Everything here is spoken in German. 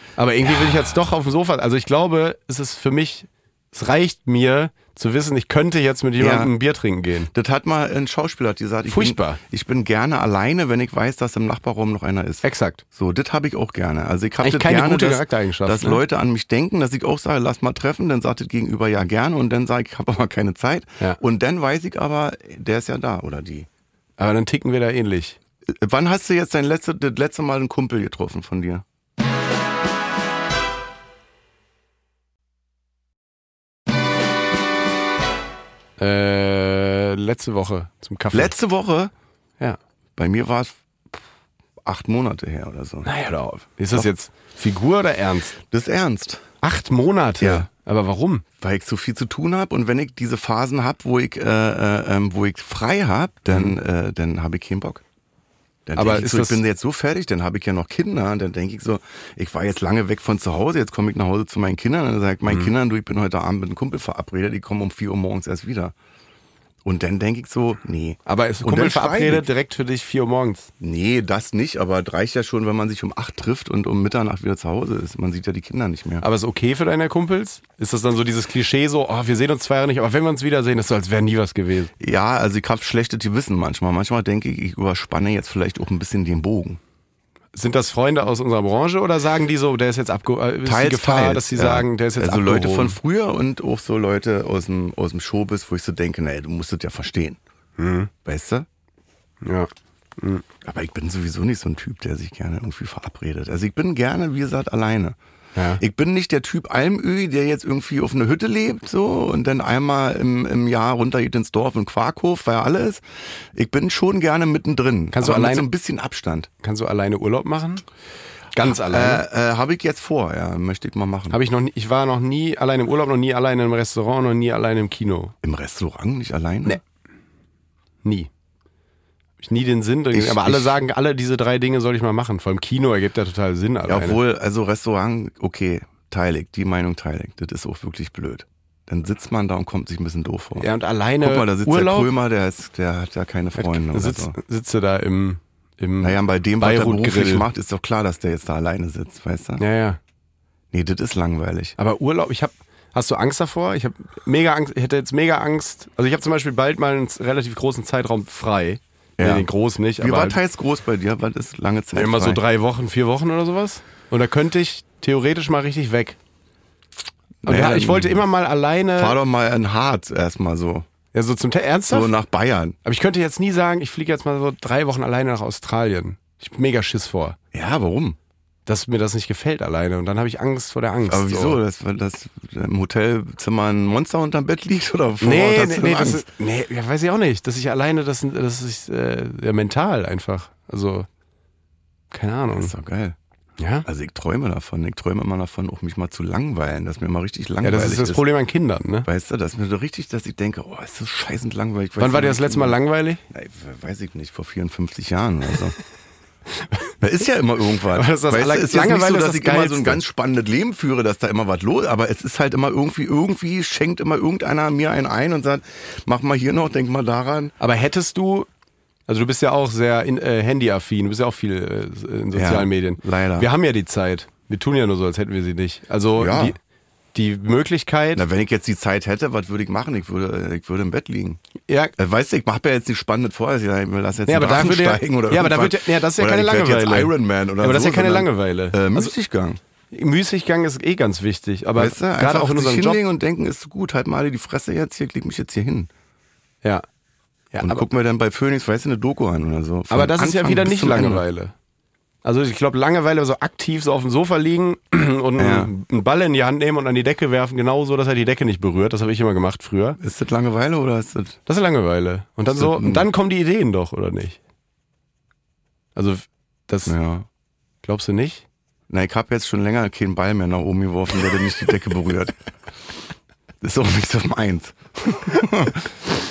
Aber irgendwie will ich jetzt doch auf dem Sofa. Also ich glaube, es ist für mich, es reicht mir zu wissen, ich könnte jetzt mit jemandem Ja. ein Bier trinken gehen. Das hat mal ein Schauspieler hat gesagt. Ich Furchtbar. Bin, ich bin gerne alleine, wenn ich weiß, dass im Nachbarraum noch einer ist. Exakt. So, das habe ich auch gerne. Also ich habe Eigentlich das keine gerne, gute dass, Charaktereigenschaft, dass ne? Leute an mich denken, dass ich auch sage, lass mal treffen, dann sagt das Gegenüber ja gerne und dann sage ich, ich habe aber keine Zeit. Ja. Und dann weiß ich aber, der ist ja da oder die. Aber dann ticken wir da ähnlich. Äh, Wann hast du jetzt dein letzte, das letzte Mal einen Kumpel getroffen von dir? Äh, letzte Woche zum Kaffee. Letzte Woche? Ja. Bei mir war es pff, acht Monate her oder so. Naja, hör auf. Ist das jetzt Figur oder Ernst? Das ist ernst. Acht Monate. Ja. Aber warum? weil ich so viel zu tun habe und wenn ich diese Phasen habe, wo ich äh, äh, ähm, wo ich frei habe, dann äh, dann habe ich keinen Bock. Dann Mhm. Aber denk ich, ist so, das- ich bin jetzt so fertig, dann habe ich ja noch Kinder und dann denke ich so, ich war jetzt lange weg von zu Hause, jetzt komme ich nach Hause zu meinen Kindern und dann sage ich Mhm. meinen Kindern, du, ich bin heute Abend mit einem Kumpel verabredet, die kommen um 4 Uhr morgens erst wieder. Und dann denke ich so, nee. Aber ist Und Kumpel dann schweige verabredet ich. direkt für dich 4 Uhr morgens. Nee, das nicht, aber das reicht ja schon, wenn man sich um 8 trifft und um Mitternacht wieder zu Hause ist. Man sieht ja die Kinder nicht mehr. Aber ist okay für deine Kumpels? Ist das dann so dieses Klischee so, oh, wir sehen uns zwei Jahre nicht, aber wenn wir uns wiedersehen, ist so, als wäre nie was gewesen. Ja, also ich habe schlechte Gewissen manchmal. Manchmal denke ich, ich überspanne jetzt vielleicht auch ein bisschen den Bogen. Sind das Freunde aus unserer Branche oder sagen die so, der ist jetzt abge... äh, Ist die Gefahr, dass sie ja. sagen, der ist jetzt Also Leute von abgehoben? früher und auch so Leute aus dem, aus dem Showbiz, wo ich so denke, naja, du musst das ja verstehen. Hm. Weißt du? Ja. Aber ich bin sowieso nicht so ein Typ, der sich gerne irgendwie verabredet. Also ich bin gerne, wie gesagt, alleine. Ja. Ich bin nicht der Typ Almöhi, der jetzt irgendwie auf einer Hütte lebt so und dann einmal im, im Jahr runtergeht ins Dorf und Quarkhof, weil alles. Ich bin schon gerne mittendrin. Kannst du aber mit alleine- so ein bisschen Abstand. Kannst du alleine Urlaub machen? Ganz alleine. Äh, äh, habe ich jetzt vor, ja, möchte ich mal machen. Hab ich noch nie, ich war noch nie allein im Urlaub, noch nie allein im Restaurant, noch nie allein im Kino. Im Restaurant nicht alleine? Nee. Nie. Hab Ich nie den Sinn drin. Ich- aber alle ich- sagen, alle diese drei Dinge soll ich mal machen. Vor allem Kino ergibt ja total Sinn. Ja, Alleine. obwohl, also Restaurant, okay, teilig, die Meinung teilig. Das ist auch wirklich blöd. Dann sitzt man da und kommt sich ein bisschen doof vor. Ja, und alleine Guck mal, da sitzt Urlaub, der Krömer, der, ist, der hat ja keine Freunde da oder sitzt, so. sitze da im, im Naja, und bei dem, was er Beirut beruflich Grill. macht, ist doch klar, dass der jetzt da alleine sitzt, weißt du? Ja, ja. Nee, das ist langweilig. Aber Urlaub, ich habe Hast du Angst davor? Ich habe mega Angst, ich hätte jetzt mega Angst. Also ich habe zum Beispiel bald mal einen relativ großen Zeitraum frei. Ja. Nee, den groß nicht, Wie aber war teils groß bei dir? Was ist lange Zeit? immer so frei? drei Wochen, vier Wochen oder sowas. Und da könnte ich theoretisch mal richtig weg. Und Naja, ähm, ja, ich dann wollte immer mal alleine. Fahr doch mal in Harz erstmal so. Ja, so zum Te- Ernsthaft? So nach Bayern. Aber ich könnte jetzt nie sagen, ich fliege jetzt mal so drei Wochen alleine nach Australien. Ich hab mega Schiss vor. Ja, warum? dass mir das nicht gefällt alleine. Und dann habe ich Angst vor der Angst. Aber So. wieso? Dass, dass im Hotelzimmer ein Monster unterm Bett liegt? Oder worauf Nee, hast nee, du nee, das Angst? ist, nee, ja, weiß ich auch nicht. Dass ich alleine, das, das ist äh, ja, mental einfach. Also, keine Das Ahnung. ist doch geil. Ja, Also ich träume davon. Ich träume immer davon, auch mich mal zu langweilen, dass mir mal richtig ja langweilig das ist das Problem an Kindern, ne? Weißt du, dass mir so richtig, dass ich denke, oh, ist das scheißend langweilig. Wann war dir das letzte Mal langweilig? langweilig? Weiß ich nicht, vor 54 Jahren oder so. Da ist ja immer irgendwas. Aber das ist das weißt du, aller- es ist jetzt nicht Langeweile so, ist das dass ich immer so Geilste. ein ganz spannendes Leben führe, dass da immer was los ist, aber es ist halt immer irgendwie, irgendwie schenkt immer irgendeiner mir einen ein und sagt, mach mal hier noch, denk mal daran. Aber hättest du, also du bist ja auch sehr in, äh, handyaffin, du bist ja auch viel äh, in sozialen Ja, Medien. leider. Wir haben ja die Zeit. Wir tun ja nur so, als hätten wir sie nicht. Also Ja. die, die Möglichkeit, Na, wenn ich jetzt die Zeit hätte, was würde ich machen? Ich würde, ich würde im Bett liegen. ja, Äh, Weißt du, ich mache mir jetzt nicht spannend vor, also ich lass jetzt Ja, einen aber da Drachen würde ja- steigen oder ja, aber da irgendwas. wird ja- ja, das ist ja Oder keine ich werd Langeweile. Jetzt Iron Man oder aber das ist so, ja keine sondern, Langeweile. Äh, also, Müßiggang. Müßiggang ist eh ganz wichtig, aber weißt du, gerade einfach auch in sich unserem Job. hinlegen und denken, ist gut, halt mal alle die Fresse jetzt hier, klick mich jetzt hier hin. Ja. ja Und aber, guck mir dann bei Phoenix, weißt du, eine Doku an oder so. Von aber das ist ja Anfang wieder bis nicht zum Ende. Langeweile. Also ich glaube, Langeweile so aktiv so auf dem Sofa liegen und Ja. einen Ball in die Hand nehmen und an die Decke werfen, genauso, dass er die Decke nicht berührt. Das habe ich immer gemacht früher. Ist das Langeweile oder ist das. Das ist Langeweile. Und dann so, und dann kommen die Ideen doch, oder nicht? Also, das Ja. glaubst du nicht? Na, ich habe jetzt schon länger keinen Ball mehr nach oben geworfen, der denn nicht die Decke berührt. Das ist auch nicht so meins.